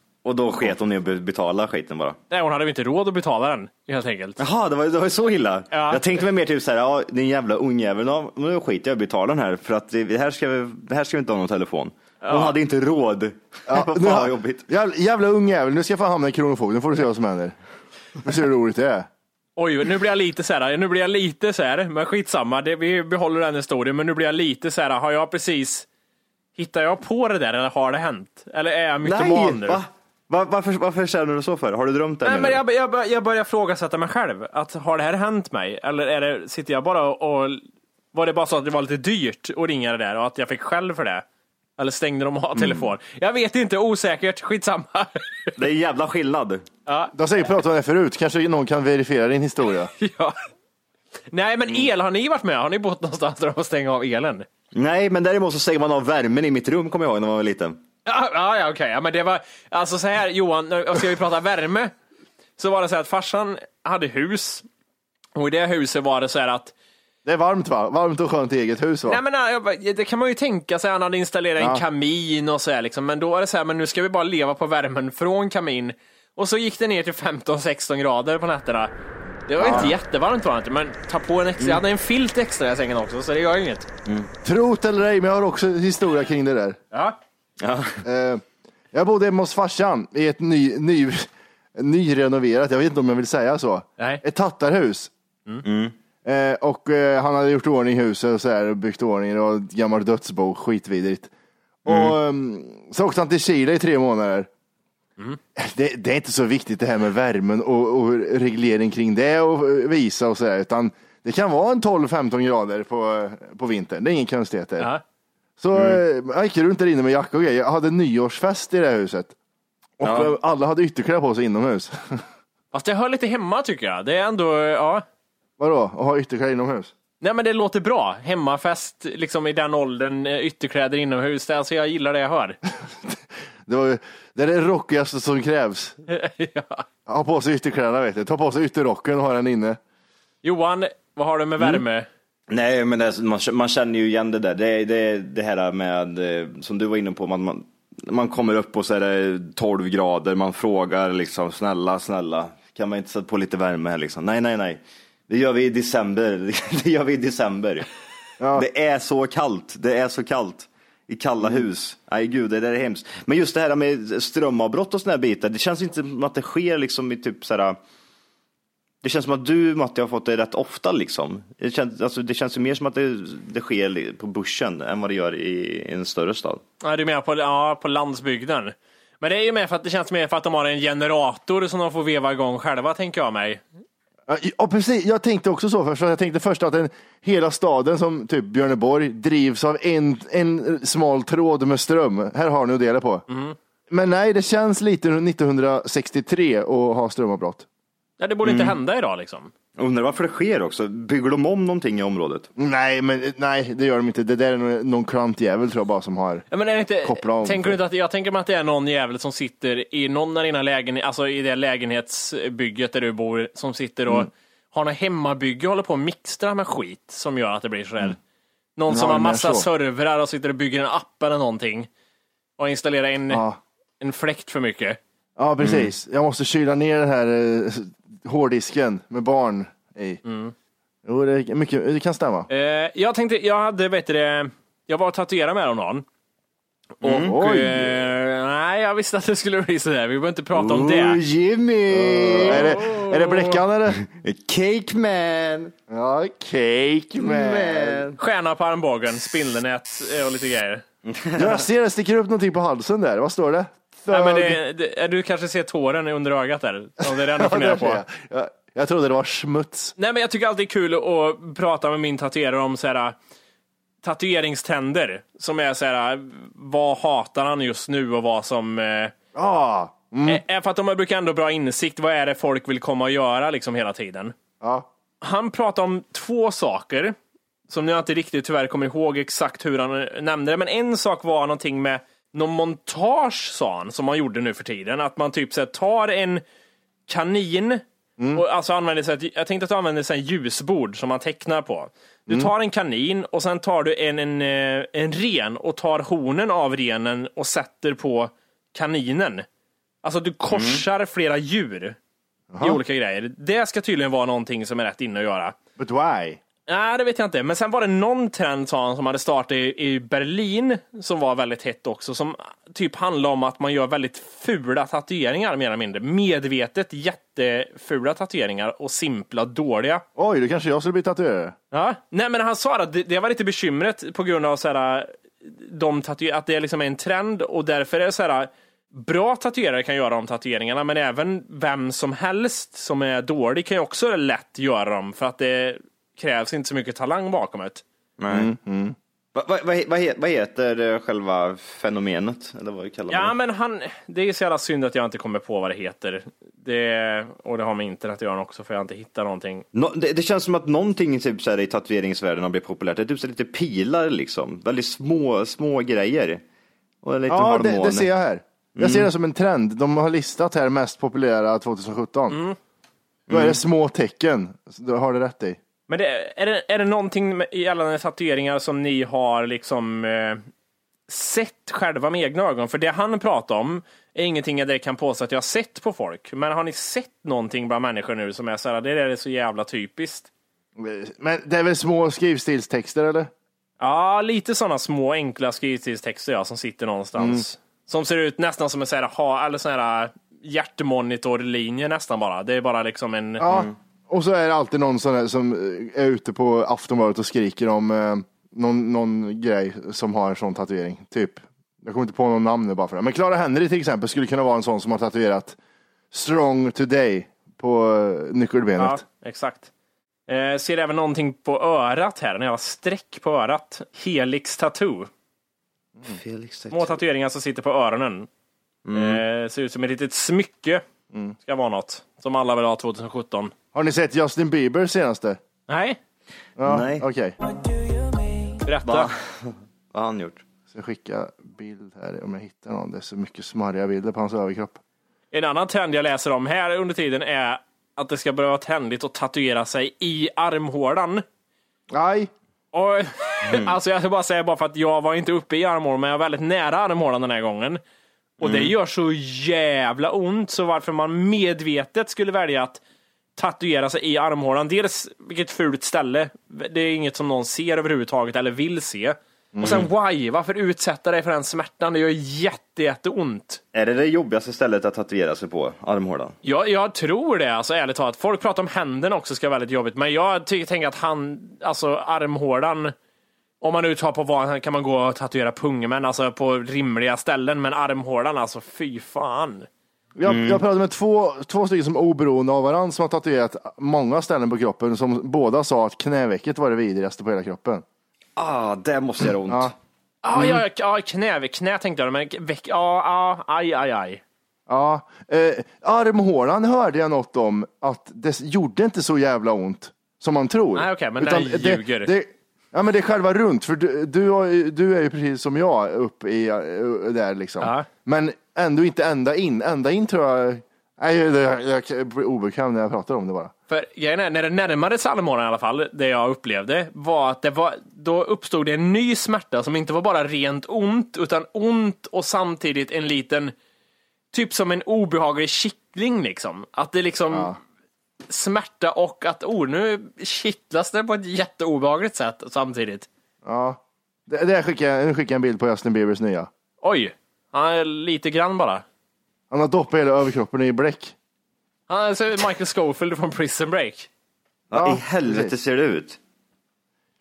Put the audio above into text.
Och då sket hon i att be- betala skiten bara. Nej, hon hade väl inte råd att betala den helt enkelt. Jaha, det var, det var så illa. Ja. Jag tänkte mig mer typ så här, ja, din jävla ungjävel, ja, nu skiter jag i att betala den här för att det, det här ska vi, det här ska vi inte ha någon telefon. Hon hade inte råd. Ja, Vad nu- fan vad jobbigt. Jävla, jävla ung jävel, nu ska jag fan hamna i Kronofogden, nu får du se vad som händer. Nu ser du hur roligt det är. Oj, nu blir jag lite så här, nu blir jag lite så här, men skitsamma, det, vi behåller den historien, men nu blir jag lite så här, har jag precis, hittar jag på det där eller har det hänt? Eller är jag mytoman nu? va? Va, varför, varför känner du så för? Har du drömt det? Nej, menar men du? jag, jag, bör- jag börjar frågasätta mig själv. Att, har det här hänt mig? Eller är det, sitter jag bara och... Var det bara så att det var lite dyrt att ringa det där och att jag fick skäll för det? Eller stängde de av telefon? Jag vet inte, osäkert. Skitsamma. Det är en jävla skillnad. De har säkert pratat om det förut, kanske någon kan verifiera din historia. ja. Nej, men el, har ni varit med? Har ni bott någonstans där de får stänga av elen? Nej, men däremot så stänger man av värmen i mitt rum kommer jag ihåg när man var liten. Ja, ja, ja okej. Ja, men det var, alltså så här Johan, nu ska vi prata värme? Så var det så här att farsan hade hus. Och i det huset var det så här att Det är varmt va? Varmt och skönt i eget hus va? Nej, men, nej, jag bara- det kan man ju tänka sig. Han hade installerat en Ja. kamin och så här, liksom. men då är det så här, men nu ska vi bara leva på värmen från kamin. Och så gick det ner till 15-16 grader på nätterna. Det var inte jättevarmt var det inte, men ta på en extra. Jag hade en filt extra i sängen också, så det gör inget. Trot eller ej, men jag har också historia kring det där. Ja. Ja. Eh, jag bodde hemma hos farsan i ett ny, ny, nyrenoverat, jag vet inte om jag vill säga så, Nej. ett tattarhus. Eh, och eh, han hade gjort i ordning huset och så här, och byggt i ordning det var ett gammalt dödsbo, skitvidrigt. Och ehm, så åkte han till Chile i tre månader. Mm. Det, det är inte så viktigt det här med värmen och, och reglering kring det och visa och sådär, utan det kan vara en 12-15 grader på, på vintern. Det är ingen konstigheter. Ja. Så eh, jag gick runt där inne med jacka och grejer. Jag hade nyårsfest i det här huset. Och eh, Ja. alla hade ytterkläder på sig inomhus. Fast det hör lite hemma tycker jag. Det är ändå, ja. Vadå, att ha ytterkläder inomhus? Nej men det låter bra. Hemmafest, liksom i den åldern, eh, ytterkläder inomhus. Det- Alltså jag gillar det jag hör. Det, var, ju- det är det rockigaste som krävs. ja. Ha på sig ytterkläderna vet du. Ta på sig ytterrocken och ha den inne. Johan, vad har du med värme? Nej, men det, man, man känner ju igen det där. Det, det, det här med, eh, som du var inne på, man, man, man kommer upp och så är det 12 grader, man frågar liksom snälla, snälla, kan man inte sätta på lite värme här liksom? Nej, nej, nej, det gör vi i december. Det gör vi i december. Det är så kallt, det är så kallt. I kalla hus. Nej gud, det där är hemskt. Men just det här med strömavbrott och såna här bitar, det känns inte som att det sker liksom i typ så här det känns som att du Matti har fått det rätt ofta liksom. Det känns, alltså, det känns ju mer som att det, det sker li- på börsen än vad det gör i en större stad. Ja, du menar på, ja, på landsbygden. Men det är ju mer för att det känns mer för att de har en generator som de får veva igång själva, tänker jag mig. Ja, Ja, precis. Jag tänkte också så först. Jag tänkte först att den, hela staden som typ Björneborg drivs av en, en smal tråd med ström. Här har ni att dela på. Men nej, det känns lite 1963 att ha strömavbrott. Ja, det borde inte hända idag liksom. Undrar varför det sker också. Bygger de om någonting i området? Nej, men nej, det gör de inte. Det där är nog någon klantjävel tror jag bara som har. Ja, men är det inte, Koppla om. tänker du inte att, jag tänker mig att det är någon jävel som sitter i någon av dina lägen, alltså i det lägenhetsbygget där du bor, som sitter och Mm. har något hemmabygge och håller på och mixtrar med skit som gör att det blir sådär. Någon som Mm. Ja, har men massa så. servrar och sitter och bygger en app eller någonting. Och installerar en, Ja, en fläkt för mycket. Mm. ja precis. Jag måste kyla ner den här eh, hårddisken med barn i. Mm. Jo, det, är mycket, det kan stämma. Eh, jag tänkte, jag hade, vet du det, jag var och tatuerade mig häromdagen. Och, Mm. Oj. eh, nej, jag visste att det skulle bli sådär. Vi behöver inte prata om det. Oh. Jimmy! Oh, Är det, är det bläckan eller? Cake man! Ja, Mm, cake man. Stjärna på armbågen, spindelnät eh, och lite grejer. Ja, Jag ser det sticker upp någonting på halsen där. Vad står det? Nej, men det, det, du kanske ser tåren under ögat där. Om det är den du Ja, funderar där på. ser jag. Jag, jag trodde det var smuts. Nej, men jag tycker alltid det är kul att prata med min tatuerare om så här, tatueringständer. Som är så här, äh, vad hatar han just nu och vad som... Eh, Ah, mm, Eh, För att de brukar ändå bra insikt. Vad är det folk vill komma och göra liksom hela tiden? ja. Han pratar om två saker som jag inte riktigt tyvärr kommer ihåg exakt hur han eh, nämnde det. Men en sak var någonting med någon montage sa han, som man gjorde nu för tiden. Att man typ så här, tar en kanin och alltså använder sig, av ett- jag tänkte att du använder sig av en ljusbord som man tecknar på. Du tar en kanin och sen tar du en, en, eh, en ren och tar hornen av renen och sätter på kaninen. Alltså du korsar flera djur i olika grejer. Det ska tydligen vara någonting som är rätt inne att göra. But why? Nej, det vet jag inte. Men sen var det någon trend sa han, som hade startat i, i Berlin som var väldigt hett också, som typ handlade om att man gör väldigt fula tatueringar mer eller mindre. Medvetet jättefula tatueringar och simpla, dåliga. Oj, då kanske jag skulle bli tatuerare. Ja. Nej, men han sa att det, det var lite bekymret på grund av så här, de tatu- att det liksom är en trend och därför är det så här, bra tatuerare kan göra de tatueringarna, men även vem som helst som är dålig kan ju också lätt göra dem för att det krävs inte så mycket talang bakom det. Nej. Va- va- Vad he- vad he- vad heter eh, själva fenomenet? Eller vad kallar man Ja, det? men han, det är så jävla synd att jag inte kommer på vad det heter. Det, och det har med internet att göra också, för jag har inte hittat någonting. Nå- det, det känns som att någonting typ, så här, i tatueringsvärlden har blivit populärt. Det är typ så här, lite pilar liksom. Väldigt små, små grejer. Och en liten Ja, harmon. det, det ser jag här. Jag ser Mm. det som en trend. De har listat här mest populära 2017. Mm. Då är det små tecken. Så Du har det rätt i. Men det, är, det, är det någonting med- gällande tatueringar som ni har liksom eh, sett själva med egna ögon? För det han pratar om är ingenting jag direkt kan påstå att jag har sett på folk. Men har ni sett någonting bland människor nu som är så här, det där är så jävla typiskt? Men det är väl små skrivstilstexter eller? Ja, lite sådana små enkla skrivstilstexter ja, som sitter någonstans. Som ser ut nästan som en sån här, ha, eller sån här eh, hjärtmonitorlinje nästan bara. Det är bara liksom en... Ja. Och så är det alltid någon sån här som eh, är ute på Aftonbladet och skriker om eh, någon, någon grej som har en sån tatuering. Typ. Jag kommer inte på någon namn nu bara för det. Men Clara Henry till exempel skulle kunna vara en sån som har tatuerat Strong Today på eh, ja, nyckelbenet. exakt. Eh, ser även någonting på örat här, en jävla streck på örat. Helix tattoo. Felix, Små tatueringar som sitter på öronen. Eh, ser ut som ett litet smycke. Ska vara något. Som alla vill ha 2017. Har ni sett Justin Bieber senaste? Nej, Ja, Nej. Okej. berätta. Va? Vad har han gjort? Så jag skicka bild här om jag hittar någon. Det är så mycket smarriga bilder på hans överkropp. En annan trend jag läser om här under tiden är att det ska börja vara trendigt att tatuera sig i armhålan. Aj! Och, alltså jag ska bara säga bara för att jag var inte uppe i armhålan, men jag var väldigt nära armhålan den här gången. Och det gör så jävla ont, så varför man medvetet skulle välja att tatuera sig i armhålan. Dels vilket fult ställe, det är inget som någon ser överhuvudtaget eller vill se. Och sen why? Varför utsätta dig för den smärtan? Det gör jätte, jätteont. Är det det jobbigaste stället att tatuera sig på? Armhålan? Jag, jag tror det, alltså, ärligt talat. Folk pratar om händerna också ska vara väldigt jobbigt, men jag ty- tänker att han, alltså armhålan, om man nu tar på vad kan man gå och tatuera pungmän, alltså på rimliga ställen, men armhålan, alltså fy fan. Jag, jag pratade med två, två stycken som är oberoende av varandra som har tatuerat många ställen på kroppen som båda sa att knävecket var det vidrigaste på hela kroppen. Ah, det måste göra ont. Ja. Ah, ja, ja, knä, knä tänkte jag, men veck, ja, ja, aj, aj, aj. Ja, eh, armhålan hörde jag något om att det gjorde inte så jävla ont som man tror. Nej, okej, men den ljuger. Det, det, ja, men det är själva runt, för du, du, har ju- du är ju precis som jag upp i eh, där liksom. Ja. Men ändå inte ända in. Ända in tror jag, nej, jag, jag blir obekväm när jag pratar om det bara. För grejen är, när det närmade sig armhålan i alla fall, det jag upplevde, var att det var, då uppstod det en ny smärta som inte var bara rent ont, utan ont och samtidigt en liten, typ som en obehaglig kittling liksom. Att det liksom, smärta och att, oh, nu kittlas det på ett jätteobehagligt sätt samtidigt. Ja. Det, det här skickar jag, nu skickar jag en bild på Justin Biebers nya. Oj, han är lite grann bara. Han har doppat hela överkroppen i bläck. Han ser ut Michael Scofield från Prison Break. Vad Ja, i helvete precis. ser det ut?